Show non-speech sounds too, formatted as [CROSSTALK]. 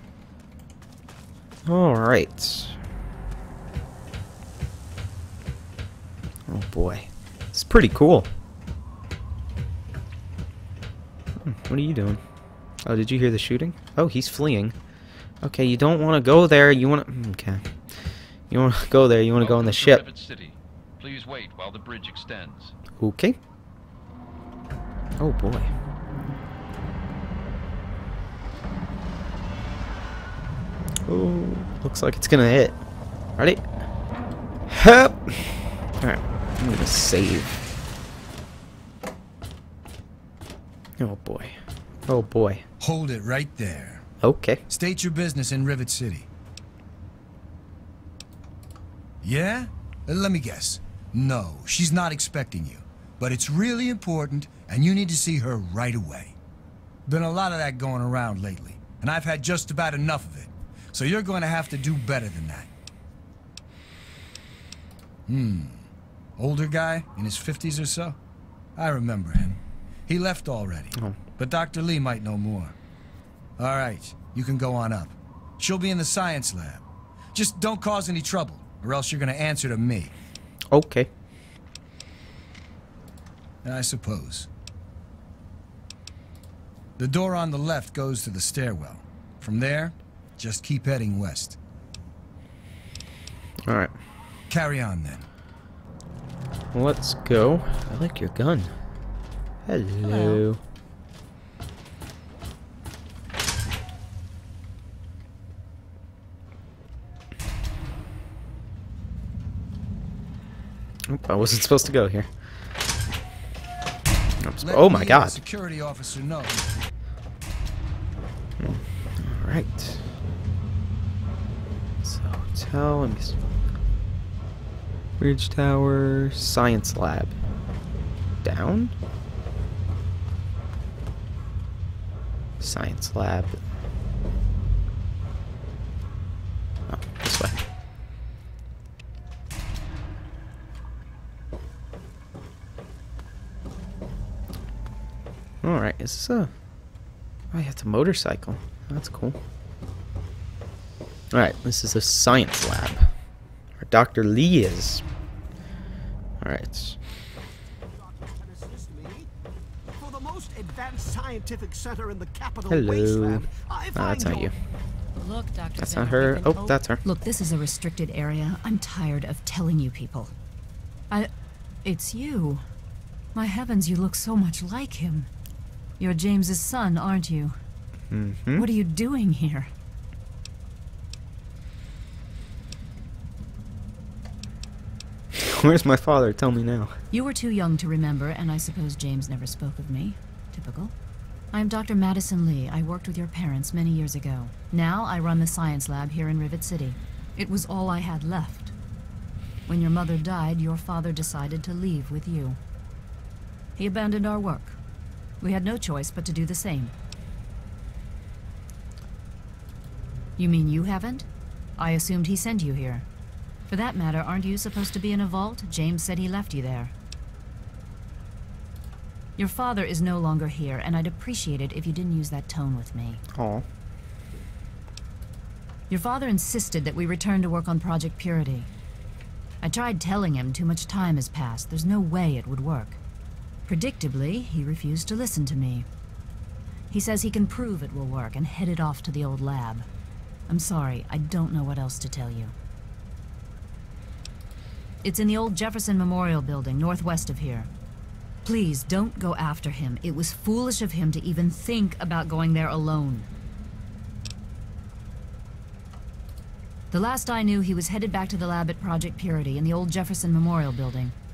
Alright. Oh boy. It's pretty cool. Hmm, what are you doing? Oh, did you hear the shooting? Oh, he's fleeing. Okay, you don't want to go there. You want to... Okay. You want to [LAUGHS] go there. You want to go on the ship. City. Please wait while the bridge extends. Okay. Oh boy. Oh, looks like it's gonna hit. Ready? Hup! Alright, I'm gonna save. Oh boy. Oh boy. Hold it right there. Okay. State your business in Rivet City. Yeah? Uh, Let me guess. No, she's not expecting you. But it's really important, and you need to see her right away. Been a lot of that going around lately, and I've had just about enough of it. So you're going to have to do better than that. Hmm. Older guy, in his 50s or so? I remember him. He left already. Oh. But Dr. Li might know more. All right, you can go on up. She'll be in the science lab. Just don't cause any trouble, or else you're gonna answer to me, Okay. I suppose. The door on the left goes to the stairwell. From there, just keep heading west. Alright. Carry on then. Let's go. I like your gun. Hello. Hello. Oop, I wasn't supposed to go here. I'm sp- Let oh my god. Security officer know. Alright. So, hotel, let Bridge Tower, Science Lab. Down? Science Lab. Oh, this way. Alright, is this a... Oh, yeah, it's a motorcycle. That's cool. Alright, this is a science lab. Where Dr. Li is. Alright. For the most advanced scientific center in the capital Hello. wasteland, Oh, that's not you. Look, Dr. That's Zimmer, not her. Oh, o- that's her. Look, this is a restricted area. I'm tired of telling you people. I. It's you. My heavens, you look so much like him. You're James's son, aren't you? Mm-hmm. What are you doing here? [LAUGHS] Where's my father? Tell me now. You were too young to remember, and I suppose James never spoke of me. Typical. I'm Dr. Madison Li. I worked with your parents many years ago. Now I run the science lab here in Rivet City. It was all I had left. When your mother died, your father decided to leave with you. He abandoned our work. We had no choice but to do the same. You mean you haven't? I assumed he sent you here. For that matter, aren't you supposed to be in a vault? James said he left you there. Your father is no longer here, and I'd appreciate it if you didn't use that tone with me. Aw. Your father insisted that we return to work on Project Purity. I tried telling him too much time has passed. There's no way it would work. Predictably, he refused to listen to me. He says he can prove it will work and headed off to the old lab. I'm sorry, I don't know what else to tell you. It's in the old Jefferson Memorial Building, northwest of here. Please, don't go after him. It was foolish of him to even think about going there alone. The last I knew, he was headed back to the lab at Project Purity in the old Jefferson Memorial Building.